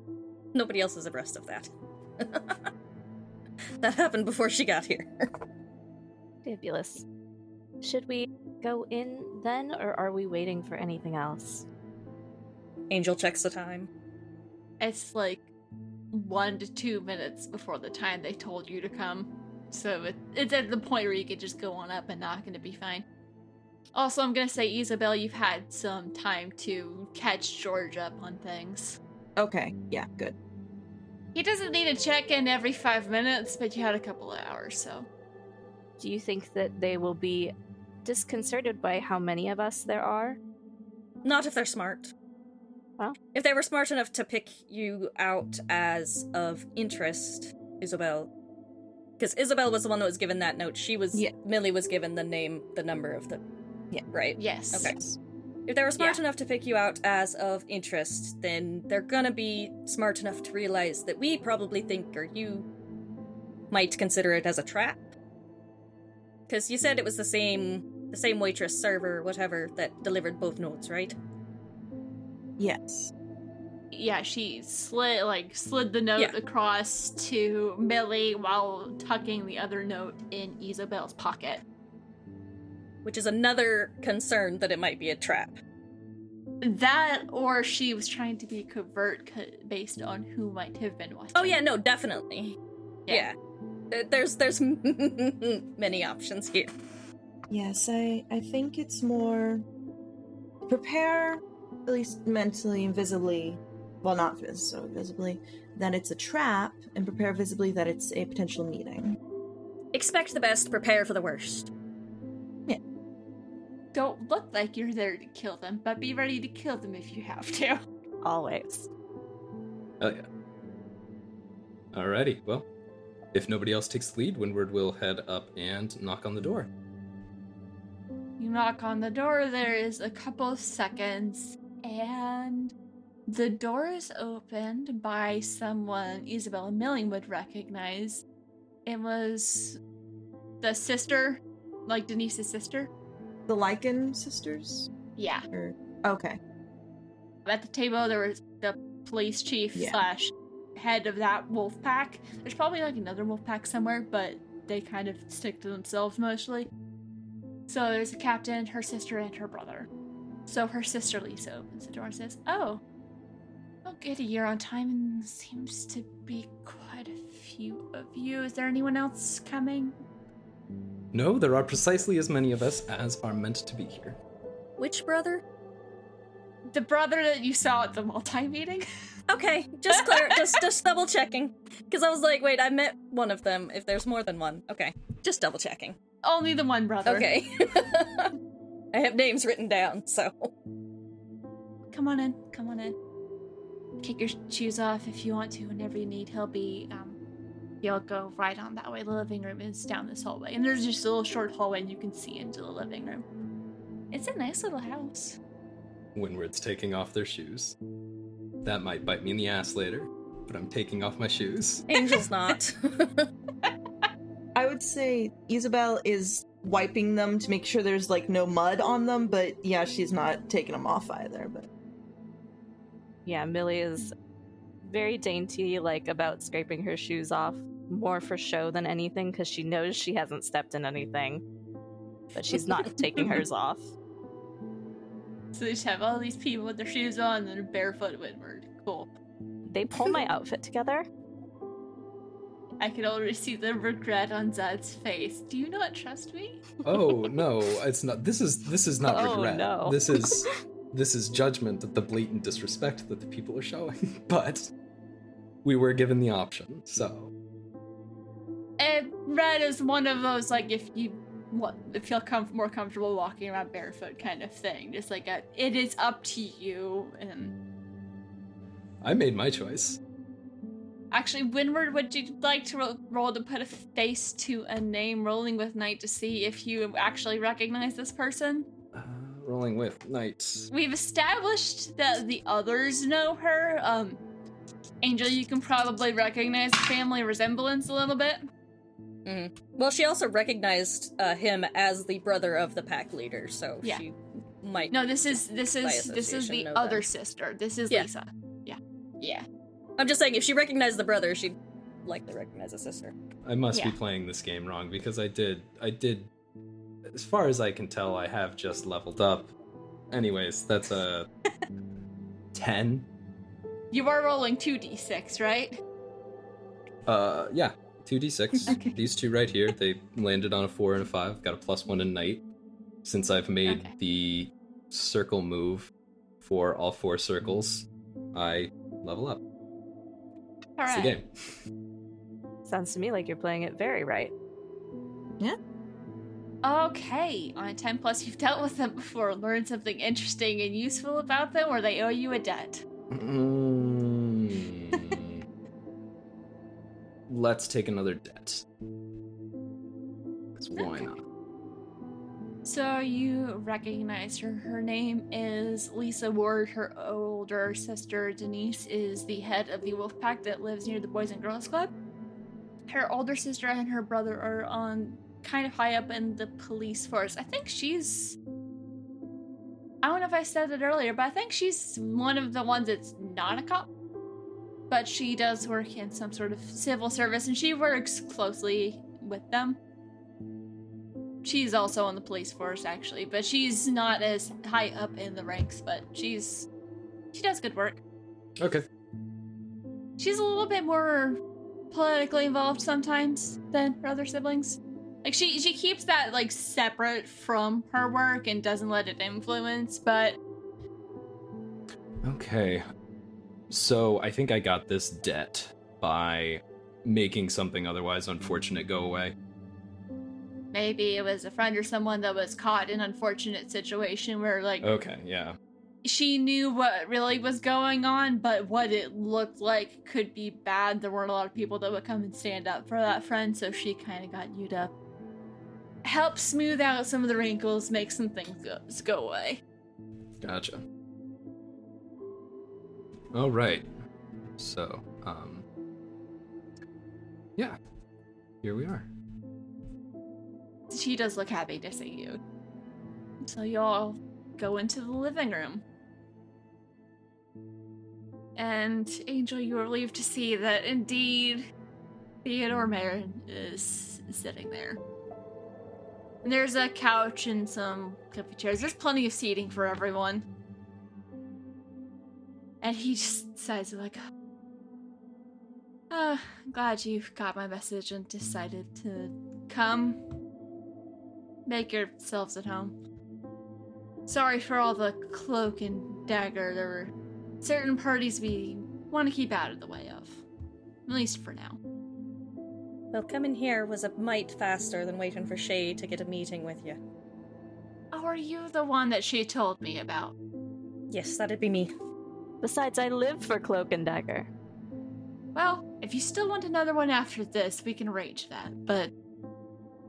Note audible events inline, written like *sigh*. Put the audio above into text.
Nobody else is abreast of that. *laughs* that happened before she got here. Fabulous. Should we go in then, or are we waiting for anything else? Angel checks the time. It's like one to two minutes before the time they told you to come. So it, it's at the point where you could just go on up and knock and it'd be fine. Also, I'm gonna say, Izobel, you've had some time to catch George up on things. Okay, yeah, good. He doesn't need a check in every five minutes, but you had a couple of hours, so. Do you think that they will be disconcerted by how many of us there are? Not if they're smart. Well. If they were smart enough to pick you out as of interest, Izobel. Because Izobel was the one that was given that note. She was. Yeah. Millie was given the name, the number of the. Yeah. Right? Yes. Okay. If they were smart enough to pick you out as of interest, then they're gonna be smart enough to realize that we probably think, or you might consider it as a trap. Because you said it was the same, the same waitress, server, whatever, that delivered both notes, right? Yes. Yeah, she slid like slid the note Yeah. across to Millie while tucking the other note in Izobel's pocket. Which is another concern that it might be a trap. That, or she was trying to be covert co- based on who might have been watching. Oh yeah, no, definitely. Yeah. There- There's there's *laughs* many options here. Yes, I I think it's more prepare at least mentally and visibly, well not so visibly, that it's a trap and prepare visibly that it's a potential meeting. Expect the best, prepare for the worst. Yeah. Don't look like you're there to kill them, but be ready to kill them if you have to. *laughs* Always. Oh yeah. Alrighty, well, if nobody else takes the lead, Windward will head up and knock on the door. You knock on the door, there is a couple of seconds, and the door is opened by someone Isabella Milling would recognize. It was the sister, like Denise's sister. The Lycan sisters? Yeah. Or okay. At the table, there was the police chief Yeah. slash head of that wolf pack. There's probably like another wolf pack somewhere, but they kind of stick to themselves mostly. So there's a captain, her sister, and her brother. So her sister Lisa opens the door and says, "Oh, oh I'll get a year on time, and seems to be quite a few of you. Is there anyone else coming?" No, there are precisely as many of us as are meant to be here. Which brother? The brother that you saw at the multi meeting. *laughs* Okay, just clear, just just double checking. Because I was like, wait, I met one of them. If there's more than one, okay, just double checking. Only the one brother. Okay. *laughs* I have names written down, so Come on in. Come on in. Kick your shoes off if you want to. Whenever you need, he'll be. Um, he'll go right on that way. The living room is down this hallway, and there's just a little short hallway, and you can see into the living room. It's a nice little house. Windward's taking off their shoes. That might bite me in the ass later. but I'm taking off my shoes. Angel's not. *laughs* *laughs* I would say Izobel is wiping them to make sure there's like no mud on them, but yeah, she's not taking them off either. But Yeah, Millie is very dainty, like about scraping her shoes off, more for show than anything, because she knows she hasn't stepped in anything. But she's not *laughs* taking hers off. So they just have all these people with their shoes on and they're barefoot windward. Cool. They pull my outfit together. I can already see the regret on Zed's face. Do you not trust me? Oh *laughs* no, it's not. This is this is not Oh, regret. no. This is *laughs* this is judgment at the blatant disrespect that the people are showing. *laughs* But we were given the option, so And red is one of those like if you what feel com- more comfortable walking around barefoot kind of thing. Just like a, it is up to you. And I made my choice. Actually, Windward, would you like to ro- roll to put a face to a name, rolling with Night to see if you actually recognize this person? Uh, rolling with knights. We've established that the others know her. Um, Angel, you can probably recognize the family resemblance a little bit. Mhm. Well, she also recognized uh, him as the brother of the pack leader, so Yeah. she might. No, this is this is this is the other that. sister. This is Yeah. Lisa. Yeah, yeah. I'm just saying, if she recognized the brother, she'd likely recognize the sister. I must be playing this game wrong because I did I did as far as I can tell I have just leveled up. Anyways, that's a *laughs* 10. You are rolling two d6, right? Uh yeah, 2d6. *laughs* Okay. These two right here, they landed on a 4 and a 5. Got a plus 1 in night. Since I've made Okay. the circle move for all four circles, I level up. All It's the game. Sounds to me like you're playing it very right. Yeah. Okay. On a 10 plus, you've dealt with them before. Learned something interesting and useful about them, or they owe you a debt. Mm. *laughs* Let's take another debt. 'Cause why Okay. not? So you recognize her. Her name is Lisa Ward. Her older sister Denise is the head of the wolf pack that lives near the Boys and Girls Club. Her older sister and her brother are on kind of high up in the police force. I think she's I don't know if I said it earlier, but I think she's one of the ones that's not a cop. But she does work in some sort of civil service and she works closely with them. She's also on the police force actually, but she's not as high up in the ranks, but she's she does good work. Okay. She's a little bit more politically involved sometimes than her other siblings. Like she she keeps that like separate from her work and doesn't let it influence, but Okay. So I think I got this debt by making something otherwise unfortunate go away. Maybe it was a friend or someone that was caught in an unfortunate situation where like Okay, yeah. she knew what really was going on, but what it looked like could be bad. There weren't a lot of people that would come and stand up for that friend, so she kind of got you to help smooth out some of the wrinkles, make some things go, go away. Gotcha. All right. So, um Yeah. Here we are. She does look happy to see you. So y'all go into the living room. And Angel, you are relieved to see that indeed Theodore Marin is sitting there. And there's a couch and some comfy chairs. There's plenty of seating for everyone. And he just sighs like, uh, glad you got my message and decided to come. Make yourselves at home. Sorry for all the cloak and dagger. There were certain parties we want to keep out of the way of. At least for now. Well, coming here was a mite faster than waiting for Shay to get a meeting with you. Oh, are you the one that she told me about? Yes, that'd be me. Besides, I live for Cloak and Dagger. Well, if you still want another one after this, we can arrange that. But